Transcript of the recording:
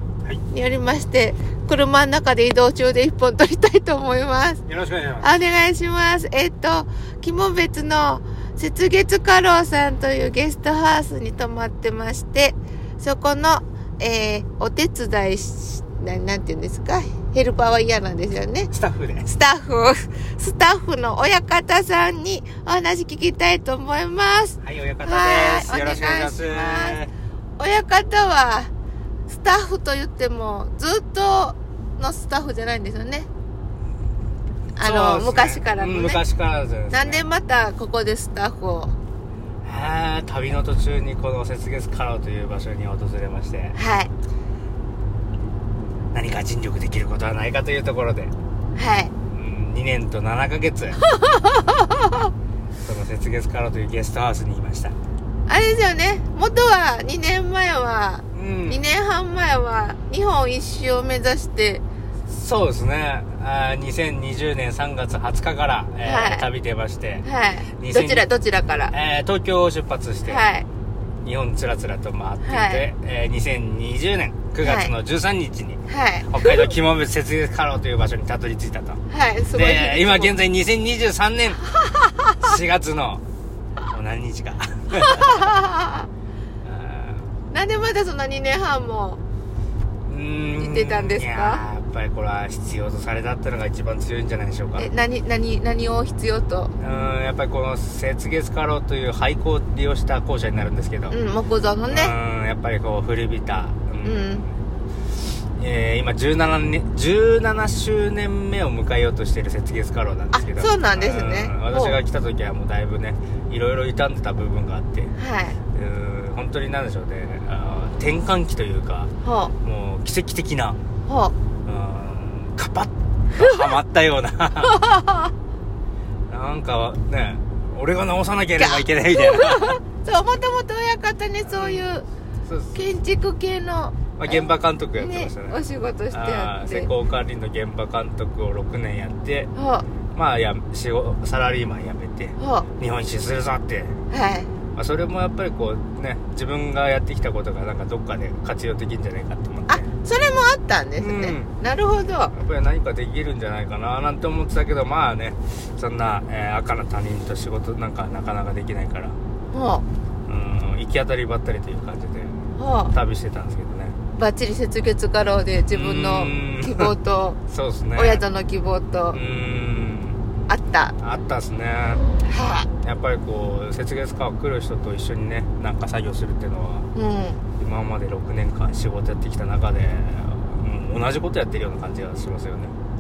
はいによりまして、車の中で移動中で一本撮りたいと思います。よろしくお願いします。お願いします。えっ、と、肝別の雪月花楼さんというゲストハウスに泊まってまして、そこの、えーお手伝いし、ななんていうんですか、ヘルパーは嫌なんですよね。スタッフで。スタッフを、スタッフの親方さんにお話聞きたいと思います。はい、親方はいです。よろしくお願いします。お願いし親方は、スタッフと言っても、ずっとのスタッフじゃないんですよね。あの、そうです昔ねからのうんね。昔からですね。なんでまたここでスタッフを。あー旅の途中にこの雪月花楼という場所に訪れまして、はい。何か尽力できることはないかというところで、はい。うん、2年と7ヶ月。 その雪月花楼というゲストハウスにいました。あれですよね。元は2年前は、うん2年半前は日本一周を目指して、そうですね。あー2020年3月20日から、えーはい旅出まして、はい。 2000どちらどちらから。はえー東京を出発して、い。日本つらつらと回っていて、はいえー2020年9月の13日に、はい。北海道肝別雪月花楼という場所にたどり着いたと。はい、すごい。で、今現 在2023年4月の、もう何日か。あなんでまだそんな2年半も。ーうーん行ってたんですかいやーやっぱりこれは必要とされたってのが一番強いんじゃないでしょうか。え、何、何、何を必要と。うーんやっぱりこの雪月花楼という廃校を利用した校舎になるんですけど、う、うん木造のね。ーんやっぱりこう古びた、ううんん。えー今17年17周年目を迎えようとしている雪月花楼なんですけどあそうなんですねうん私が来た時はもうだいぶねいろいろ傷んでた部分があってうはい。ーん本当に何でしょうねあー転換期というかほもう奇跡的なう。ほう。うーんカパッとはまったよ うななんかね俺が直さなければいけないみたいなそう、もともと親方ね、そういうそうです建築系の。まあ、現場監督やってねましたね、お仕事してああーって。施ほう。工管理の現場監督を6年やってまあや仕事サラリーマン辞めてほう。日本一周するぞって、はい。まあ、それもやっぱりこうね自分がやってきたことがなんかどっかで活用できるんじゃないかと思ってあや、それもあったんですね。うなるほど。っぱり何かできるんじゃないかななんて思ってたけどまあねそんな、えー赤の他人と仕事なんかなかなかできないからほうん行き当たりばったりという感じでう。ほう。旅してたんですけどねばっちり雪月画廊で自分のうん希望と、そう ですね親との希望とう、んあった。あったっすねはやっぱりこう雪月花を来る人と一緒にねなんか作業するっていうのはあ。うん。今まで6年間仕事やってきた中で、うん同じことやってるような感じがしますよね